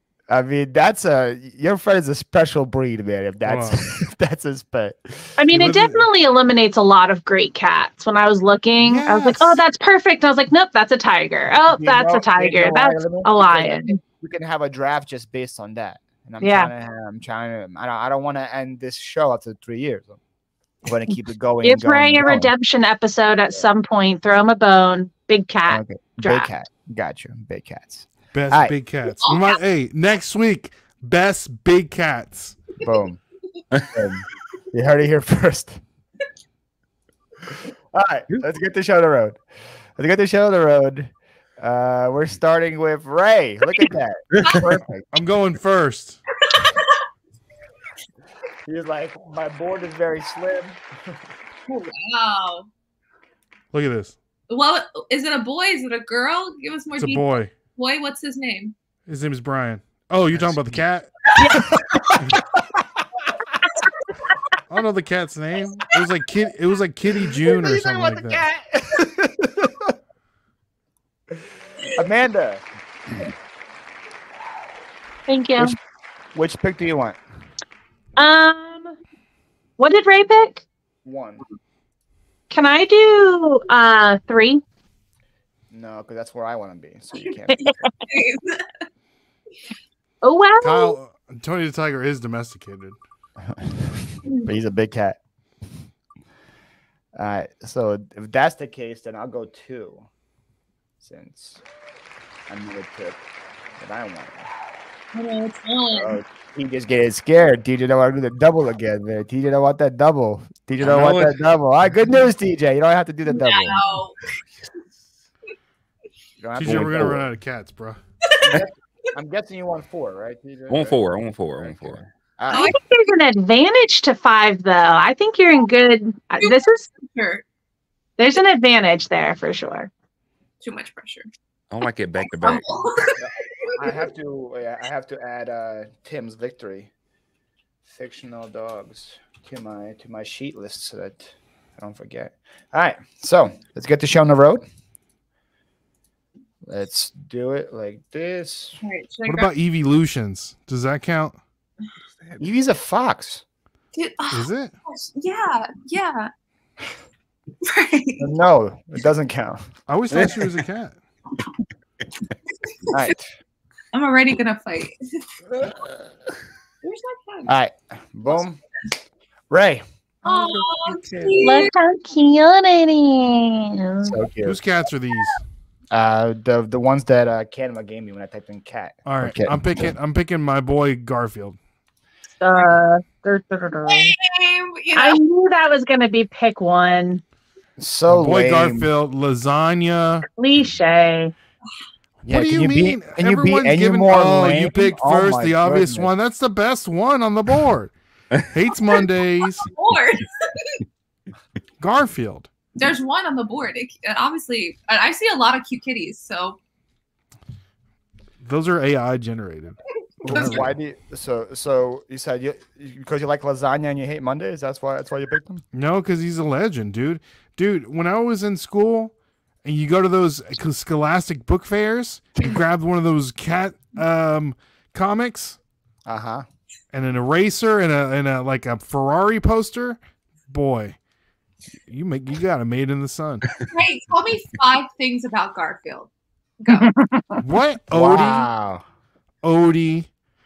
I mean that's a your friend is a special breed, man. If that's Wow. if that's his pet. I mean, it definitely eliminates a lot of great cats. When I was looking, I was like, "Oh, that's perfect." I was like, "Nope, that's a tiger. Oh, You that's know- a tiger. know why I That's a because lion." We can have a draft just based on that. And I'm Yeah. trying to, I'm trying to, I don't, I don't want to end this show after three years. I'm going to keep it going. Give and going Ray and a going. redemption episode at some point. Throw him a bone. Big cat. Okay. Big cat. Got you. Big cats. Best All right. big cats. We might, hey, next week, best big cats. Boom. Boom. You heard it here first. All right, let's get the show on the road. Let's get the show on the road. Uh, we're starting with Ray. Look at that. Perfect. I'm going first. He's like, my board is very slim. Wow. Look at this. Well, is it a boy? Is it a girl? Give us more It's a boy. Boy, what's his name? His name is Brian. Oh, you're talking about the cat? I don't know the cat's name. It was like kid. It was like Kitty June or something like that. the cat? Amanda, Thank you. Which- which pick do you want? Um, what did Ray pick? One. Can I do uh three? No, because that's where I want to be. So you can't. Oh wow. Kyle, Tony the Tiger is domesticated. but he's a big cat. All right. So if that's the case, then I'll go two. Since I'm the tip that I want. Oh, it's on. He just getting scared. TJ don't want to do the double again, man. TJ don't want that double. TJ don't I want that double. All right, good news, TJ. You don't have to do the double. No. You don't have TJ, we're gonna the run out of cats, bro. double. I'm guessing you want four, right, TJ? One four, one four, one four. All I right. think there's an advantage to five, though. I think you're in good. uh, This is there's an advantage there for sure. Too much pressure. I don't like it back to back. I have to. yeah, I have to add uh, Tim's victory, fictional dogs, to my to my sheet list so that I don't forget. All right, so let's get the show on the road. Let's do it like this. All right, should I What grab- about Eeveelutions? Does that count? Eevee's a fox. Dude, oh, Is it? gosh, yeah, yeah. Right. No, it doesn't count. I always thought she was a cat. All right, I'm already gonna fight. Where's that all right, boom. Ray, Oh, Look how cute it is. so cute. Whose cats are these? Uh, the the ones that uh, Canva gave me when I typed in cat. All right, Okay. I'm picking. I'm picking my boy Garfield. Uh, I knew that was gonna be pick one. So boy lame. Garfield, lasagna. Cliche. Yeah, what do can you, be- mean? can you be Everyone's any giving. more oh, you lame? picked Oh first, my the obvious one. That's the best one on the board. Hates Mondays. board. Garfield. There's one on the board. It, obviously, I see a lot of cute kitties. So Those are AI generated. Those are- Why do you, so so you said you because you like lasagna and you hate Mondays? That's why that's why you picked them. No, because he's a legend, dude. Dude, when I was in school and you go to those scholastic book fairs, you grab one of those cat um, comics Uh huh. and an eraser and a and a like a Ferrari poster. Boy, you make you got a made in the sun. hey, tell me five things about Garfield. Go. What? Odie, Wow. Odie,